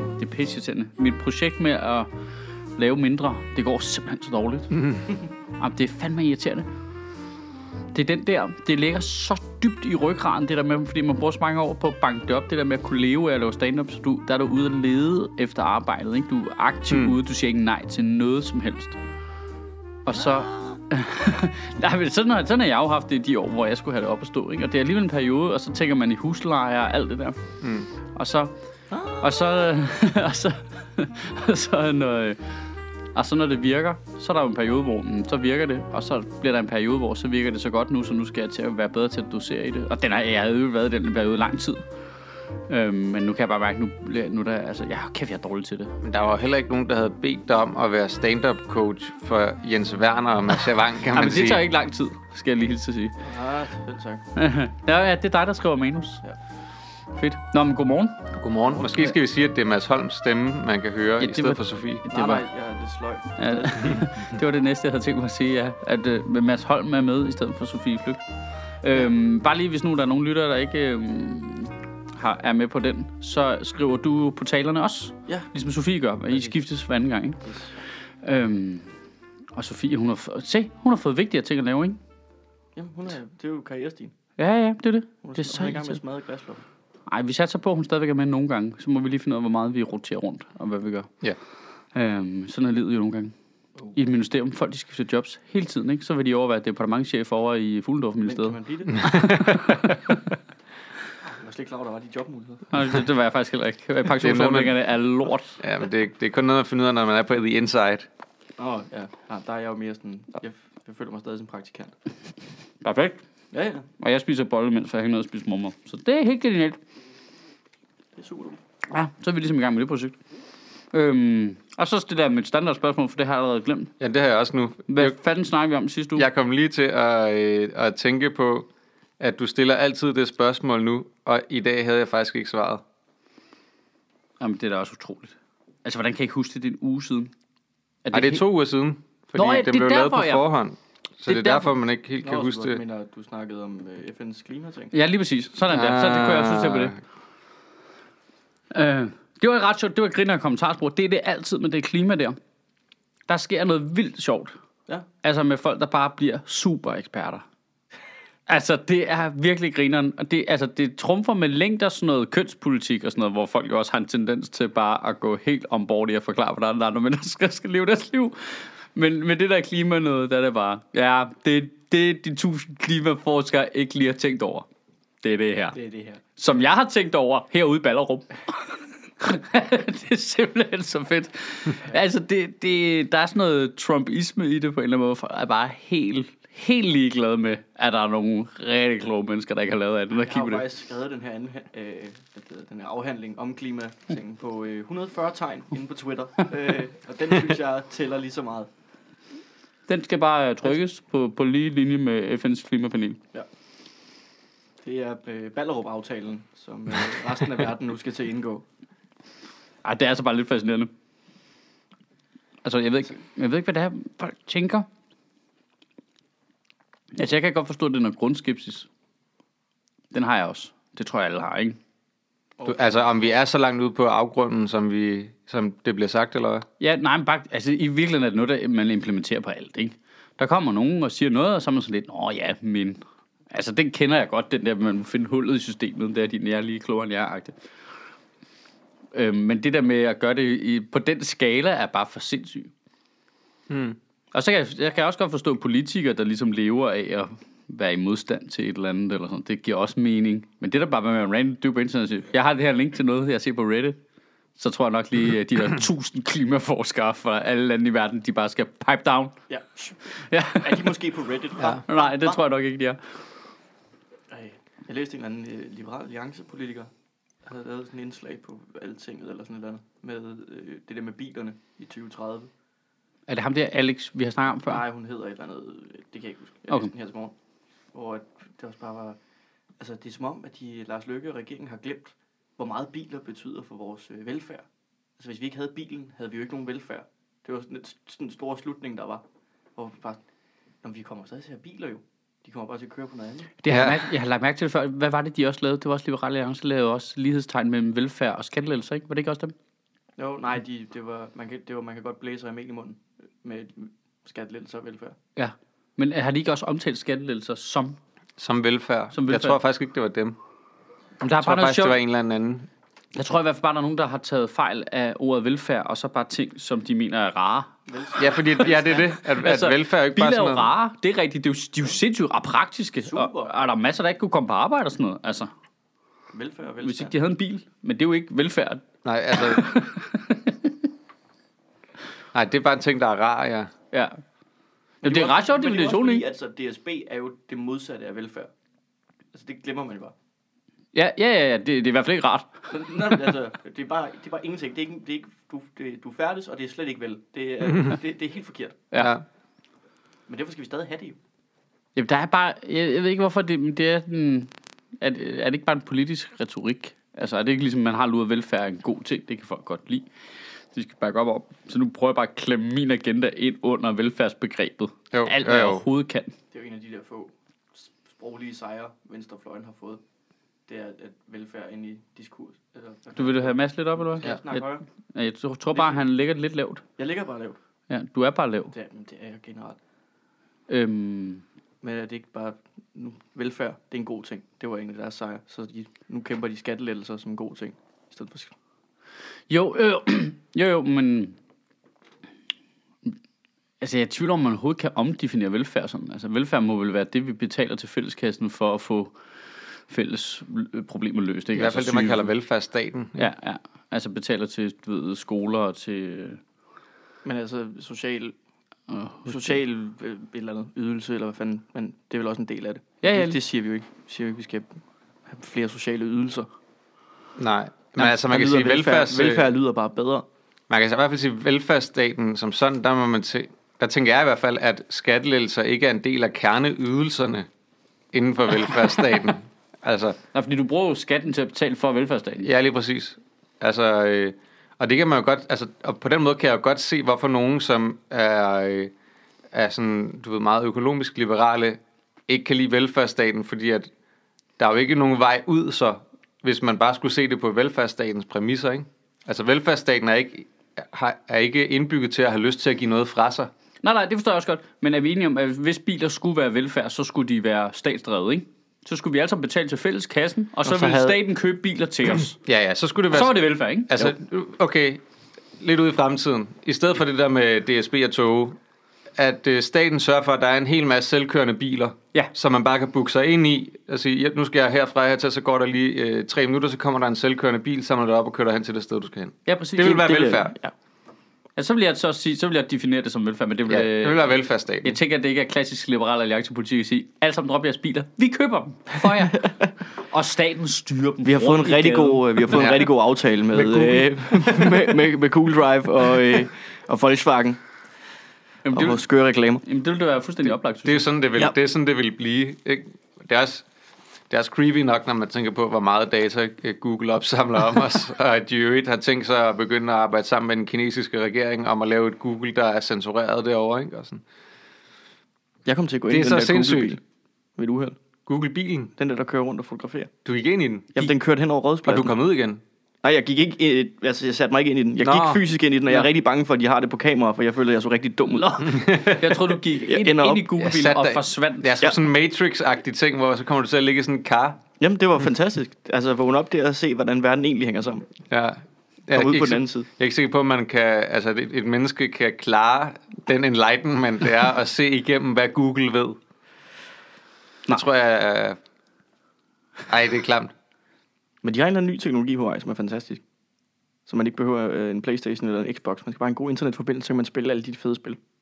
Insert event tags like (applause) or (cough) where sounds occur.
Det er pisseirriterende. Mit projekt med at lave mindre, det går simpelthen så dårligt. Mhm. Mm. Jamen, det er fandme irriterende. Det er den der, det ligger så dybt i ryggraden, det der med, fordi man bruger så mange år på at banke det op, det der med at kunne leve af at lave stand-up, så du, der er du ude at lede efter arbejdet, ikke? Du er aktiv mm. ude, du siger ikke nej til noget som helst. Ah. Og så... Nej, men sådan, har, sådan har jeg jo haft det i de år, hvor jeg skulle have det op at stå, ikke? Og det er alligevel en periode, og så tænker man i huslejer og alt det der. Mm. Og så... Og så... (laughs) og så... og så når, øh, og så når det virker, så er der jo en periode, hvor mm, så virker det, og så bliver der en periode, hvor så virker det så godt nu, så nu skal jeg til at være bedre til at dosere i det. Og den har, jeg havde jo været i den periode lang tid. Øhm, men nu kan jeg bare mærke, nu, bliver- nu er der, altså, ja, kæft, jeg er dårlig til det. men der var heller ikke nogen, der havde bedt dig om at være stand-up coach for Jens Werner og Mads Javang, (laughs) kan man Jamen, sige. det tager ikke lang tid, skal jeg lige hilse at sige. Ah, selv tak. (laughs) ja, ja, det er dig, der skriver manus. Ja. Fedt. Nå, men godmorgen. Godmorgen. Måske skal vi sige, at det er Mads Holms stemme, man kan høre, Ja, ja, i det stedet var- var... for Sofie. Nej, nej, jeg er lidt sløj. Ja, (laughs) det var det næste, jeg havde tænkt mig at sige, ja. At øh, Mads Holm er med, i stedet for Sofie Flygt. Øhm, bare lige, hvis nu der er nogen lyttere, der ikke øhm, har, er med på den, så skriver du på talerne også. Ja. Ligesom Sofie gør, og I skiftes hver anden gang, ikke? Yes. Øhm, og Sofie, hun har, f- se, hun har fået vigtigere ting at lave, ikke? Jamen, hun er, det er jo karrierestien. Ja, ja, det er det. Hun er, Det er hun så er i gang med at irriterende. smadre glaslåget. Ej, vi satser på, at hun stadigvæk er med nogle gange. Så må vi lige finde ud af, hvor meget vi roterer rundt, og hvad vi gør. Ja. Øhm, sådan er livet jo nogle gange. I et ministerium, folk de skifter jobs hele tiden, ikke? Så vil de overvære departementchef over i Fuglendorf Men kan ministeriet. man (laughs) blive det? Ah, jeg var slet ikke klar, over, der var de jobmuligheder. det, det, var jeg faktisk heller ikke. Pensionsordningerne er lort. Ja, men det, det er kun noget at finde ud af, når man er på the inside. Åh, oh, ja. ja. Der er jeg jo mere sådan... Jeg, jeg føler mig stadig som praktikant. Perfekt. Ja, ja. Og jeg spiser bolle, mens jeg har ikke noget at spise mormor. Så det er helt genialt. Det er super duper. Ja, så er vi ligesom i gang med det projekt. Øhm, og så det der med et standardspørgsmål, for det har jeg allerede glemt. Ja, det har jeg også nu. Hvad fanden snakker vi om sidste uge? Jeg kom lige til at, øh, at tænke på, at du stiller altid det spørgsmål nu, og i dag havde jeg faktisk ikke svaret. Jamen, det er da også utroligt. Altså, hvordan kan jeg ikke huske det? Det er en uge siden. Nej, det er to uger siden, fordi Nå, ja, det, det er blev lavet derfor, på ja. forhånd. Så Det det, er det er derfor. derfor, man ikke helt kan Nå, så huske du det. mener, du snakkede om øh, FN's klimating. Ja, lige præcis. Sådan der. Så det kunne jeg også synes, jeg på det. Øh, det var ret sjovt. Det var griner kommentarspor. Det er det altid med det klima der. Der sker noget vildt sjovt. Ja. Altså med folk, der bare bliver super eksperter. Altså, det er virkelig grineren. Og det, altså, det trumfer med længder sådan noget kønspolitik og sådan noget, hvor folk jo også har en tendens til bare at gå helt ombord i at forklare, hvordan der er andre mennesker skal leve deres liv. Men med det der klima noget, der er det bare, ja, det, det de tusind klimaforskere ikke lige har tænkt over. Det er det her Det er det her. som jeg har tænkt over herude i Ballerum. (laughs) det er simpelthen så fedt. Altså, det, det, der er sådan noget Trumpisme i det på en eller anden måde. Folk er bare helt, helt ligeglade med, at der er nogle rigtig kloge mennesker, der ikke har lavet andet. Og Jeg har kigge jo på det. faktisk skrevet den her, anden, øh, hvad hedder den her afhandling om klimatingen på øh, 140 tegn inde på (laughs) Twitter. øh, og den synes jeg tæller lige så meget. Den skal bare øh, trykkes på, på lige linje med FN's klimapanel. Det er øh, Ballerup-aftalen, som (laughs) øh, resten af verden nu skal til at indgå. Ej, det er altså bare lidt fascinerende. Altså, jeg ved ikke, jeg ved ikke hvad det er, folk tænker. Altså, jeg kan godt forstå, at det er noget grundskepsis. Den har jeg også. Det tror jeg, alle har, ikke? Du, altså, om vi er så langt ude på afgrunden, som, vi, som det bliver sagt, eller hvad? Ja, nej, men bare, altså, i virkeligheden er det noget, der man implementerer på alt, ikke? Der kommer nogen og siger noget, og så er man sådan lidt, åh ja, men... Altså, den kender jeg godt, den der, man må finde hullet i systemet, der er din, jeg er lige klogere end jeg er øhm, Men det der med at gøre det i, på den skala, er bare for sindssygt. Hmm. Og så kan jeg, jeg kan også godt forstå politikere, der ligesom lever af at være i modstand til et eller andet, eller sådan. det giver også mening. Men det der bare med at random dybe på internet og sige, jeg har det her link til noget, jeg ser på Reddit, så tror jeg nok lige, at de (clears throat) der tusind klimaforskere fra alle lande i verden, de bare skal pipe down. Ja. Ja. Er de måske på Reddit? Ja. Nej, det tror jeg nok ikke, de er. Ej, jeg læste en eller anden øh, liberal alliancepolitiker, der havde lavet sådan en indslag på altinget eller sådan et eller andet, med øh, det der med bilerne i 2030. Er det ham der, Alex, vi har snakket om før? Nej, hun hedder et eller andet, øh, det kan jeg ikke huske. Jeg Okay. okay. læste den her til morgen, hvor at det også bare var, altså det er som om, at de, Lars Løkke og regeringen har glemt, hvor meget biler betyder for vores øh, velfærd. Altså hvis vi ikke havde bilen, havde vi jo ikke nogen velfærd. Det var sådan, et, sådan en stor slutning, der var. Hvor vi bare, når vi kommer stadig til at have biler jo. De kommer bare til at køre på noget andet. Det har Ja. jeg, mærke, jeg har lagt mærke til det før. Hvad var det, de også lavede? Det var også Liberale Alliance, lavede også lighedstegn mellem velfærd og skattelettelser, ikke? Var det ikke også dem? Jo, nej, de, det, var, man kan, det var, man kan godt blæse og mel i munden med skattelettelser og velfærd. Ja. Men øh, har de ikke også omtalt skattelettelser som? Som velfærd. Som velfærd. Jeg tror faktisk ikke, det var dem. Jeg Jamen, der er tror bare noget faktisk, det sjovt. var en eller anden. Jeg tror i hvert fald bare, der er nogen, der har taget fejl af ordet velfærd, og så bare ting, som de mener er rare. Ja, fordi ja, det er det. At, at altså, velfærd er jo ikke biler bare er sådan jo noget. rare, det er rigtigt. Det er jo, de er jo sindssygt og praktiske. Super. Og, og, der er masser, der ikke kunne komme på arbejde og sådan noget. Altså, Velfærd og hvis ikke velstand. de havde en bil. Men det er jo ikke velfærd. Nej, altså... Nej, det er bare en ting, der er rar, ja. Ja. Jamen, det er ret sjovt, Men det det er jo også definition, fordi, ikke? altså, DSB er jo det modsatte af velfærd. Altså, det glemmer man jo bare. Ja, ja, ja, ja det, det, er i hvert fald ikke rart. (laughs) Nå, men altså, det er bare, det er bare ingenting. Det er ikke, det er ikke, du, det, du er færdes, og det er slet ikke vel. Det (laughs) er, det, det er helt forkert. Ja. ja. Men derfor skal vi stadig have det jo. Jamen, der er bare... Jeg, jeg ved ikke, hvorfor det, men det er den... Er, det- er det ikke bare en politisk retorik? Altså, er det ikke ligesom, man har luret velfærd er en god ting? Det kan folk godt lide. De skal bakke op om. Så nu prøver jeg bare at klemme min agenda ind under velfærdsbegrebet. Jo, Alt, hvad jeg jo, jo. overhovedet kan. Det er jo en af de der få s- sproglige sejre, venstrefløjen har fået. Det er, at velfærd er inde i diskurs. altså, Eller, Du vil have Mads lidt op, eller hvad? Skal jeg snakke Jeg, højere? jeg tror- tror bare, han ligger lidt lavt. Jeg ligger bare lavt. Ja, du er bare lav. Det er, men det er jeg generelt. Øhm, Men er det ikke bare nu, velfærd? Det er en god ting. Det var egentlig deres sejr. Så de, nu kæmper de skattelettelser som en god ting. I stedet for sk- jo, (clears throat) øh, jo, jo, men... Altså, jeg tvivler, om man overhovedet kan omdefinere velfærd sådan. Altså, velfærd må vel være det, vi betaler til fælleskassen for at få fælles øh, problemer løst. Ikke? I hvert fald altså, det, man syge- kalder velfærdsstaten. Ja, ja. Altså, betaler til du ved, skoler og til... øh, Men altså social, Og, social øh, et eller andet ydelse, eller hvad fanden. Men det er vel også en del af det. Ja, ja. Det, det siger vi jo ikke. Vi siger jo ikke, vi skal have flere sociale ydelser. Nej. Men altså, man Der kan lyder sige, velfærds, velfærd, velfærd lyder bare bedre. Man kan så i hvert fald sige, velfærdsstaten som sådan, der må man se, der tænker jeg i hvert fald, at skattelettelser ikke er en del af kerneydelserne inden for velfærdsstaten. altså, Nej, fordi du bruger jo skatten til at betale for velfærdsstaten. ja, lige præcis. Altså, øh, og det kan man jo godt, altså, og på den måde kan jeg jo godt se, hvorfor nogen, som er, øh, er sådan, du ved, meget økonomisk liberale, ikke kan lide velfærdsstaten, fordi at der er jo ikke nogen vej ud, så hvis man bare skulle se det på velfærdsstatens præmisser, ikke? Altså velfærdsstaten er ikke, har, er ikke indbygget til at have lyst til at give noget fra sig. Nej, nej, det forstår jeg også godt. Men er vi enige om, at hvis biler skulle være velfærd, så skulle de være statsdrevet, ikke? Så skulle vi alle sammen betale til fælleskassen, og så, Og så ville havde- staten købe biler til (clears throat) os. Ja, ja, så skulle det Og være... så var det velfærd, ikke? Altså, okay, lidt ude i fremtiden. I stedet for det der med DSB og tog, at øh, staten sørger for, at der er en hel masse selvkørende biler, Ja. som man bare kan booke sig ind i og sige, ja, nu skal jeg herfra her til, så går der lige øh, tre minutter, så kommer der en selvkørende bil, samler dig op og kører dig hen til det sted, du skal hen. ja, præcis. det ville være vil- velfærd. Ja. ja. så vil jeg så også sige, så vil jeg definere det som velfærd, men det vil, Ja, ja, Øh, det vil være velfærdsstaten. jeg tænker, at det ikke er klassisk liberal alliancepolitik at sige, alle sammen drop jeres biler, vi køber dem for jer. (laughs) og staten styrer dem. Vi har fået rundt en i rigtig gaden. god, øh, vi har fået en Ja. rigtig god aftale med Med Google. øh, (laughs) med, med, med Cool Drive og øh, og Volkswagen Jamen, og det, vores vil, skøre reklamer. jamen, det ville være fuldstændig oplagt, synes Det er jeg. jo sådan, det vil, Ja. ja. det er sådan, det vil blive. Ikke? Det er også, det er også creepy nok, når man tænker på, hvor meget data øh, Google opsamler om (laughs) os, og at de i øvrigt har tænkt sig at begynde at arbejde sammen med den kinesiske regering om at lave et Google, der er censureret derovre. Ikke? Og sådan. Jeg kom til at gå ind Det i er den så der sindssygt. Google-bil ved et uheld. Google-bilen, Den der, der kører rundt og fotograferer. du gik ind i den, Jamen, den kørte hen over og du Rådspladsen. kom ud igen. Nej, jeg gik ikke, øh, altså jeg satte mig ikke ind i den. Jeg Nå. gik fysisk ind i den, og jeg er Nå. rigtig bange for, at de har det på kamera, for jeg føler, at jeg så rigtig dum ud. Jeg tror, du gik ind, ender ind i op- Jeg Google-bilen satte og dig- forsvandt. Det er som Ja. sådan en Matrix-agtig ting, hvor så kommer du til at ligge i sådan en kar. (laughs) Jamen, det var fantastisk. Altså, at vågne op der og se, hvordan verden egentlig hænger sammen. Ja. Jeg, Kom ud er på ikke den si- anden side. jeg er ikke sikker på, at man kan, altså, at et, et menneske kan klare den enlightenment, det er at se igennem, hvad Google ved. Nej. Det tror jeg... Øh... Ej, det er klamt. Men de har en eller anden ny teknologi på vej, som er fantastisk. Så man ikke behøver øh, en Playstation eller en Xbox. Man skal bare have en god internetforbindelse, så kan man spille alle de fede spil.